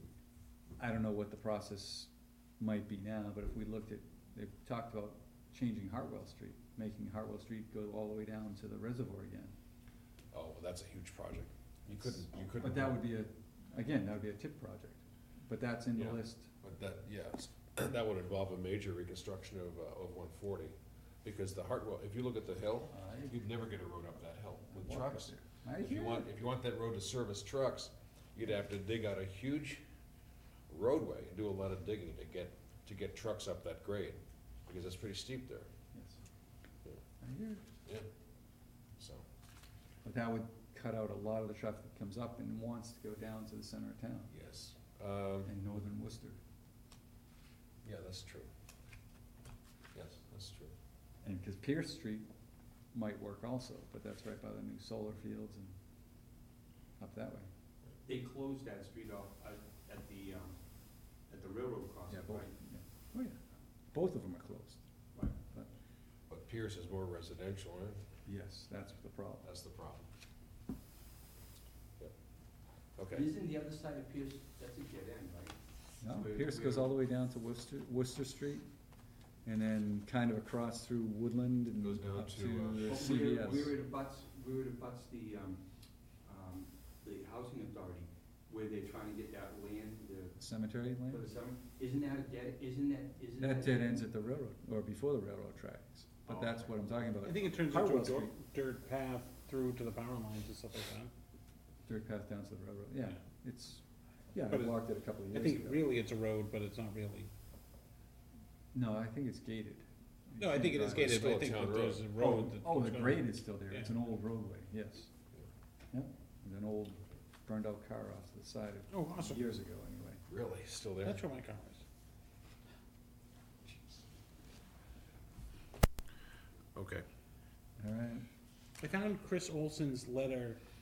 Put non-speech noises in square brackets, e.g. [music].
I don't know what the process might be now, but if we looked at, they've talked about changing Hartwell Street, making Hartwell Street go all the way down to the reservoir again. Oh, well, that's a huge project. You couldn't, you couldn't. But that would be a, again, that would be a tip project, but that's in the Yeah. list. But that, yes, [clears throat] that would involve a major reconstruction of, uh, of one forty, because the Hartwell, if you look at the hill, you'd never get a road up that hill with trucks. I If you hear want, you. if you want that road to service trucks, you'd have to dig out a huge roadway and do a lot of digging to get, to get trucks up that grade, because it's pretty steep there, Yes. Yeah. I hear you. yeah, so. But that would cut out a lot of the traffic that comes up and wants to go down to the center of town Yes. Um, and northern Worcester. yeah, that's true. Yes, that's true. And, cause Pierce Street might work also, but that's right by the new solar fields and up that way. They closed that street off at, at the, um, at the railroad crossing, Yeah, both, right? yeah. Oh, yeah. Both of them are closed. Right. But Pierce is more residential, eh? right? Yes, that's the problem. That's the problem. Yep. Okay, Isn't the other side of Pierce, that's a dead end, right? No, Where- Pierce goes where- all the way down to Worcester, Worcester Street and then kind of across through Woodland and Goes down up to, to uh, the Well, CVS. Where, where it abuts, where it abuts the, um, um, the housing authority, where they're trying to get that land, the, Cemetery for land? the summer, isn't that a dead, isn't that, isn't that? That dead ends at the railroad, or before the railroad tracks, but Oh. that's what I'm talking about. I think it turns into Hartwell a dirt, Street. dirt path through to the power lines and stuff like that. Dirt path down to the railroad, yeah, it's, yeah, I But it- walked it a couple of years I ago. think really it's a road, but it's not really, No, I think it's gated. You no, I can't think it is drive. It's gated, but still I a think town that there's a Oh, road that. oh, the that's grade going- is still there, it's an old roadway, yes. Yep, and an old burned out car off to the side Oh, of, awesome, years ago anyway. really, still there? that's where my car is. Okay. All right, I found Chris Olson's letter